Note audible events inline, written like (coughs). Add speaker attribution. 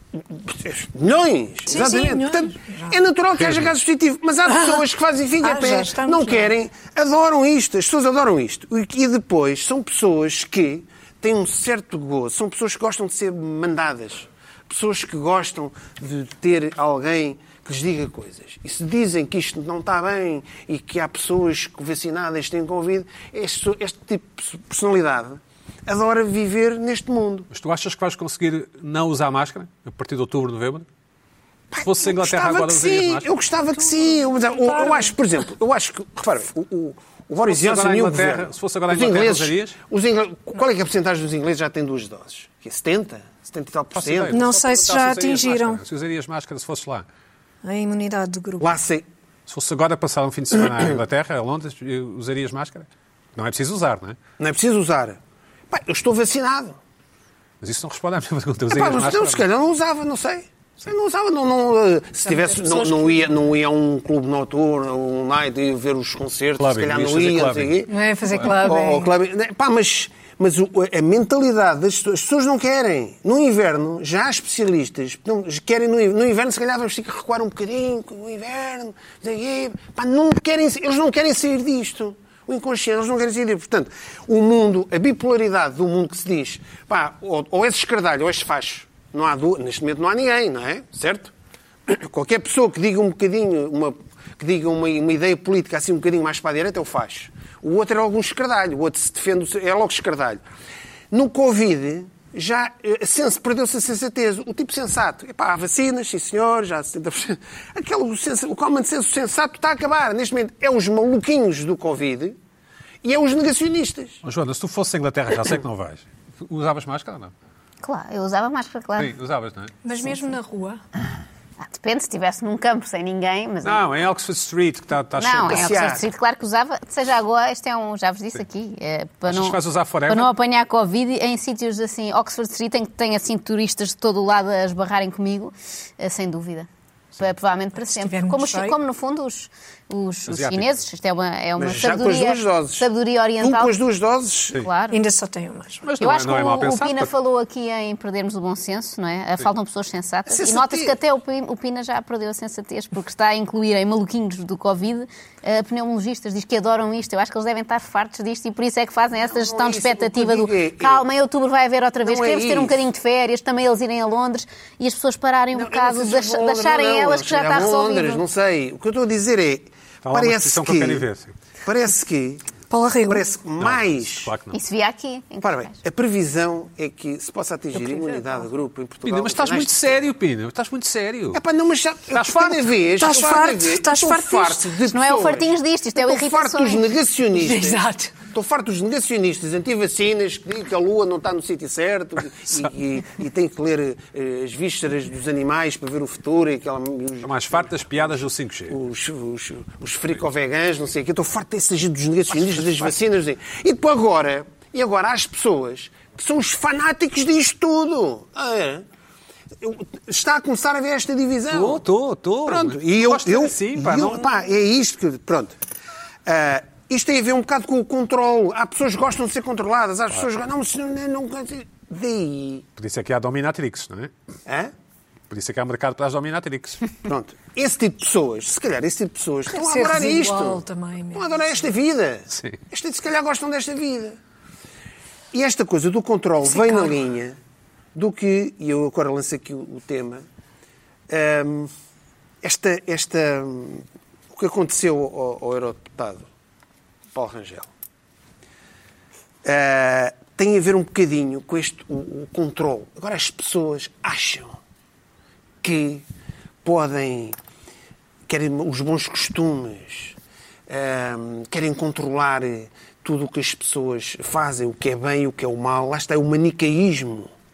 Speaker 1: Milhões!
Speaker 2: Sim,
Speaker 1: exatamente.
Speaker 2: sim, milhões.
Speaker 1: Portanto,
Speaker 2: Já.
Speaker 1: é natural que haja casos positivos, mas
Speaker 2: (laughs)
Speaker 1: há pessoas que fazem fim
Speaker 2: Ah,
Speaker 1: a
Speaker 2: já
Speaker 1: pé,
Speaker 2: estamos
Speaker 1: não
Speaker 2: lá.
Speaker 1: querem, adoram isto, as pessoas adoram isto. E e depois são pessoas que têm um certo gozo, são pessoas que gostam de ser mandadas, pessoas que gostam de ter alguém que lhes diga coisas. E se dizem que isto não está bem e que há pessoas que vacinadas têm Covid, este, este tipo de personalidade adora viver neste mundo.
Speaker 3: Mas tu achas que vais conseguir não usar máscara a partir de outubro, novembro?
Speaker 1: Pá,
Speaker 3: Se fosse
Speaker 1: eu
Speaker 3: Inglaterra
Speaker 1: gostava
Speaker 3: agora,
Speaker 1: que
Speaker 3: usarias
Speaker 1: sim,
Speaker 3: máscara?
Speaker 1: Eu gostava que sim.
Speaker 3: Então,
Speaker 1: Eu, eu- eu acho, por exemplo, eu acho que, repara, o, o, o Boris
Speaker 3: Se fosse
Speaker 1: Johnson
Speaker 3: agora
Speaker 1: e
Speaker 3: a
Speaker 1: o
Speaker 3: Inglaterra-
Speaker 1: governo,
Speaker 3: se fosse agora a
Speaker 1: os
Speaker 3: Inglaterra,
Speaker 1: ingleses,
Speaker 3: usarias?
Speaker 1: os ingleses, qual é que é a porcentagem dos ingleses já tem duas doses? Que é 70? 70 e tal por
Speaker 3: Faço ideia.
Speaker 1: cento?
Speaker 2: Não
Speaker 3: Só
Speaker 2: sei se
Speaker 3: perguntar
Speaker 2: já
Speaker 3: usarias
Speaker 2: atingiram.
Speaker 3: máscara, Se usarias máscara se fosses lá.
Speaker 2: A imunidade do grupo.
Speaker 1: Lá sei.
Speaker 3: Se fosse agora passar um fim de semana à Inglaterra, a Londres, eh, usarias máscara? Não é preciso usar, não é?
Speaker 1: Não é preciso usar. Pá, eu estou vacinado.
Speaker 3: Mas isso não responde à minha pergunta.
Speaker 1: Epá,
Speaker 3: Usarias
Speaker 1: mas
Speaker 3: máscara?
Speaker 1: não, se calhar não usava, não sei. Eu não usava, não, não, eh, se tivesse,
Speaker 2: as
Speaker 1: não,
Speaker 2: pessoas
Speaker 1: não,
Speaker 2: que-
Speaker 1: ia, não ia a um clube noturno, a um night, ia ver os concertos,
Speaker 3: Clubbing,
Speaker 1: se calhar
Speaker 3: ias
Speaker 1: não
Speaker 3: fazer
Speaker 1: ia, não
Speaker 3: clubbing.
Speaker 1: sei o quê.
Speaker 2: Não é fazer club.
Speaker 1: Oh,
Speaker 2: é-
Speaker 1: oh, Cláudio, né, pá, mas, mas o- a mentalidade das pessoas, as pessoas não querem. No inverno, já há especialistas, não, querem no, in- no inverno, se calhar vamos ter que recuar um bocadinho, que no inverno, não sei o quê. Pá, não querem, eles não querem sair disto. O inconsciente, eles não querem sair disto. Portanto, o mundo, a bipolaridade do mundo que se diz, pá, ou, ou és escardalho ou és facho. Não há, du- neste momento não há ninguém, não é? Certo? (coughs) Qualquer pessoa que diga um bocadinho, uma, que diga uma, uma ideia política assim um bocadinho mais para a direita, eu faz. O outro é logo um escardalho, o outro se defende, o seu- é logo escardalho. No Covid, já eh, a sens- perdeu-se a sensatez. O tipo sensato, epá, há vacinas, sim senhor, já há 70%. (laughs) Aquele, o, sensa- o common sense, o sensato está a acabar. Neste momento, é os maluquinhos do Covid e é os negacionistas.
Speaker 3: Oh, Joana, se tu fosses à Inglaterra, já sei que não vais. Usavas máscara ou não?
Speaker 4: Claro, eu usava máscara, claro.
Speaker 3: Sim, usavas, não é?
Speaker 2: Mas mesmo na rua.
Speaker 4: Ah, depende, se estivesse num campo sem ninguém, mas.
Speaker 3: Não, em Oxford Street, que está tá
Speaker 4: Não,
Speaker 3: cheio
Speaker 4: é
Speaker 3: de-
Speaker 1: passear.
Speaker 4: Oxford Street, claro que usava, seja agora, este é um, já vos disse aqui, é, para,
Speaker 3: Achas
Speaker 4: não,
Speaker 3: que vais usar forever?
Speaker 4: para não apanhar Covid em sítios assim, Oxford Street, em que tem assim turistas de todo o lado a esbarrarem comigo, eh, sem dúvida. Para- provavelmente para sempre.
Speaker 2: tiver muito
Speaker 4: Como, os-
Speaker 2: cheio.
Speaker 4: como, no fundo os, os, os
Speaker 3: Asiático.
Speaker 4: chineses, isto é uma, é uma
Speaker 1: Mas já com as
Speaker 4: sabedoria,
Speaker 1: duas doses.
Speaker 4: sabedoria
Speaker 1: Tu
Speaker 4: oriental.
Speaker 1: com as duas doses,
Speaker 4: Claro.
Speaker 2: Ainda só tenho umas.
Speaker 3: Mas
Speaker 4: Eu
Speaker 3: não é-
Speaker 4: acho
Speaker 3: não
Speaker 4: que
Speaker 3: é
Speaker 4: o,
Speaker 3: mal
Speaker 4: o
Speaker 3: pensado,
Speaker 4: Pina
Speaker 3: porque-
Speaker 4: falou aqui em perdermos o bom senso, não é? Faltam pessoas sensatas.
Speaker 1: A
Speaker 4: E nota-se
Speaker 1: sensatez.
Speaker 4: que até o Pin- o Pina já perdeu a sensatez, porque está a incluir em maluquinhos do Covid eh, pneumologistas, diz que adoram isto. Eu acho que eles devem estar fartos disto e por isso é que fazem essa
Speaker 1: não
Speaker 4: gestão
Speaker 1: é
Speaker 4: de
Speaker 1: isso. O que eu
Speaker 4: expectativa do
Speaker 1: digo é- é-
Speaker 4: calma, em outubro vai haver outra vez,
Speaker 1: Não é
Speaker 4: queremos ter um
Speaker 1: isso.
Speaker 4: bocadinho de férias, também eles irem a Londres e as pessoas pararem um
Speaker 1: Não, eu
Speaker 4: bocado,
Speaker 1: não
Speaker 4: de,
Speaker 1: sei se vou
Speaker 4: ach- de
Speaker 1: a Londres
Speaker 4: acharem
Speaker 1: ou não, é
Speaker 4: elas que já
Speaker 1: chegar a
Speaker 4: está
Speaker 1: Londres,
Speaker 4: resolvido.
Speaker 1: não sei. O que eu estou a dizer é.
Speaker 3: Há lá uma
Speaker 1: parece
Speaker 3: discussão
Speaker 1: que,
Speaker 3: que eu quero ir ver, sim.
Speaker 1: parece que.
Speaker 2: Paula Rego.
Speaker 1: Parece que mais.
Speaker 3: Claro que não.
Speaker 4: Isso via aqui. em
Speaker 1: Para bem,
Speaker 4: Cascais.
Speaker 1: a previsão é que se possa atingir a
Speaker 4: prefiro
Speaker 1: imunidade de grupo em Portugal.
Speaker 3: Pina, mas estás muito sério, Pina. Estás muito sério.
Speaker 1: É pá, não, mas já. Estás
Speaker 3: farto?
Speaker 1: Vez,
Speaker 2: Estás
Speaker 1: cada
Speaker 2: farto?
Speaker 1: vez,
Speaker 2: Estás
Speaker 1: estou
Speaker 2: farto disto?
Speaker 1: farto de
Speaker 4: Isto não é o
Speaker 1: pessoas.
Speaker 4: fartinhos disto, isto é o
Speaker 1: Estou farto dos
Speaker 4: irritações.
Speaker 1: negacionistas.
Speaker 2: Exato.
Speaker 1: Estou farto dos negacionistas anti-vacinas que dizem que a lua não está no sítio certo e, e, e tem que ler eh, as vísceras dos animais para ver o futuro e aquela. e os-
Speaker 3: Estou mais farto das piadas do 5G.
Speaker 1: os, os, os fricovegãs, não sei o quê. Eu estou farto desse agido dos negacionistas das vacinas. não sei. E depois agora, e agora há as pessoas que são os fanáticos disto tudo. Ah, é. Eu- Está a começar a ver esta
Speaker 3: Tô,
Speaker 1: divisão.
Speaker 3: tô, tô.
Speaker 1: Pronto, e eu...
Speaker 3: Gosto de ser
Speaker 1: eu,
Speaker 3: assim,
Speaker 1: e
Speaker 3: pá,
Speaker 1: eu-
Speaker 3: não-
Speaker 1: pá, é isto que... Pronto. Ah, isto tem a ver um bocado com o controle. Há pessoas que gostam de ser controladas, há pessoas que... Não, isso não, não, não... Daí...
Speaker 3: Por isso é que há dominatrix, não é?
Speaker 1: Hã?
Speaker 3: Por isso é que há mercado para as dominatrix.
Speaker 1: Pronto. Esse tipo de pessoas, se calhar esse tipo de pessoas, estão a
Speaker 2: ser
Speaker 1: adorar
Speaker 2: residual
Speaker 1: isto.
Speaker 2: também, mesmo.
Speaker 1: estão a adorar esta vida.
Speaker 3: Sim.
Speaker 1: Este, se calhar gostam desta vida. E esta coisa do controle vem na
Speaker 2: calma.
Speaker 1: linha do que, e eu agora lanço aqui o, o tema, hum, esta, esta, hum, o que aconteceu ao, ao eurodeputado Paulo Rangel. Ah, tem a ver um bocadinho com este, o, o controle. Agora as pessoas acham que podem, querem os bons costumes, ahm, querem controlar eh, tudo o que as pessoas fazem, o que é bem e o que é o mal. Lá está o manicaísmo.